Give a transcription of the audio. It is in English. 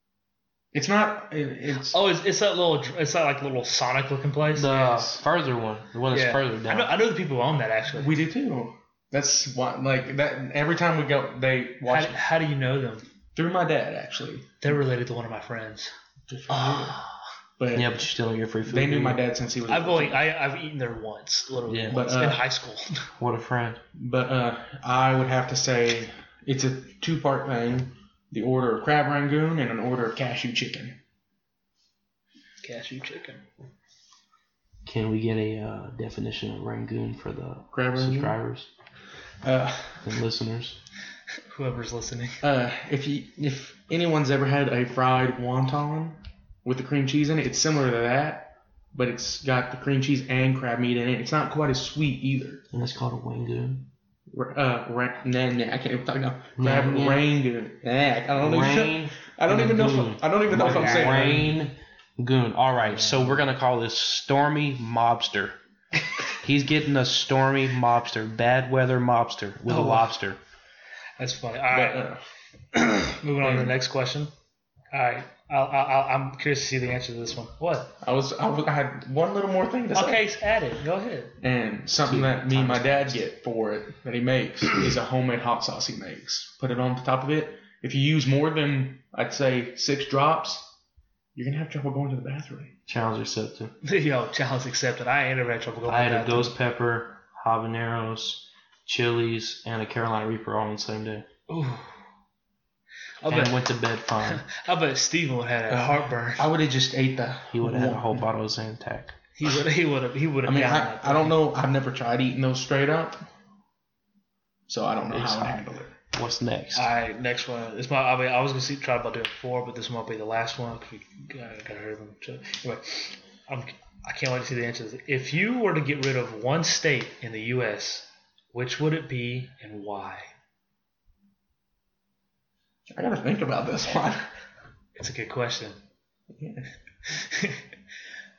It's not. It, it's Oh, it's, it's that little. It's that like little Sonic looking place. The Yes. further one, the one that's Yeah. further I down. know, I know the people who own that actually. we do too. That's why, like that. Every time we go, they watch how, how do you know them? through my dad actually. They're related to one of my friends. Just from here. Ah, but yeah, but you still don't get free food. they knew do my you? dad since he was. I've little. only I, I've eaten there once, literally Yeah. once But, uh, in high school. What a friend. But uh, I would have to say it's a two-part thing: the order of crab rangoon and an order of cashew chicken. Cashew chicken. Can we get a uh, definition of Rangoon for the Crab rangoon. subscribers Uh, and listeners? Whoever's listening. uh, if you if anyone's ever had a fried wonton with the cream cheese in it, it's similar to that, but it's got the cream cheese and crab meat in it. It's not quite as sweet either. And it's called a Wangoon. R- Uh, ra- nah, nah, I can't even talk now. Crab Yeah, yeah. rangoon. Nah, I don't even. Rain, I don't even know. Rangoon. If, I don't even know if I'm saying. it. rain goon. All right, so we're gonna call this Stormy Mobster. He's getting a stormy mobster, bad weather mobster with a Oh. lobster. That's funny. All But, right. uh, Moving on to the next question. All right, I'll, I'll, I'll- I'm curious to see the answer to this one. What? I was, I was. I had one little more thing to say. Okay, add it. Go ahead. And something Sweet. that me and my Thomas dad get for it that he makes is a homemade hot sauce he makes. Put it on the top of it. If you use more than I'd say six drops, you're gonna have trouble going to the bathroom. Challenge accepted. Yo, challenge accepted. I ain't ever had trouble going. to I had the a bathroom. ghost pepper, habaneros, chilies, and a Carolina Reaper all on the same day. Ooh. I and bet, went to bed fine. I bet Steven would have had a Uh, heartburn. I would have just ate the. He would have had a whole bottle of Zantac. He would he would have he would I have mean, downed I, that I don't know. I've never tried eating those straight up, so I don't know how I would handle it. What's next? All right, next one. This might. I mean, I was gonna see, try about doing four, but this might be the last one 'cause we got, got rid of them. So, anyway, I'm, I can't wait to see the answers. If you were to get rid of one state in the U.S., which would it be and why? I gotta think about this one. It's a good question, Yeah.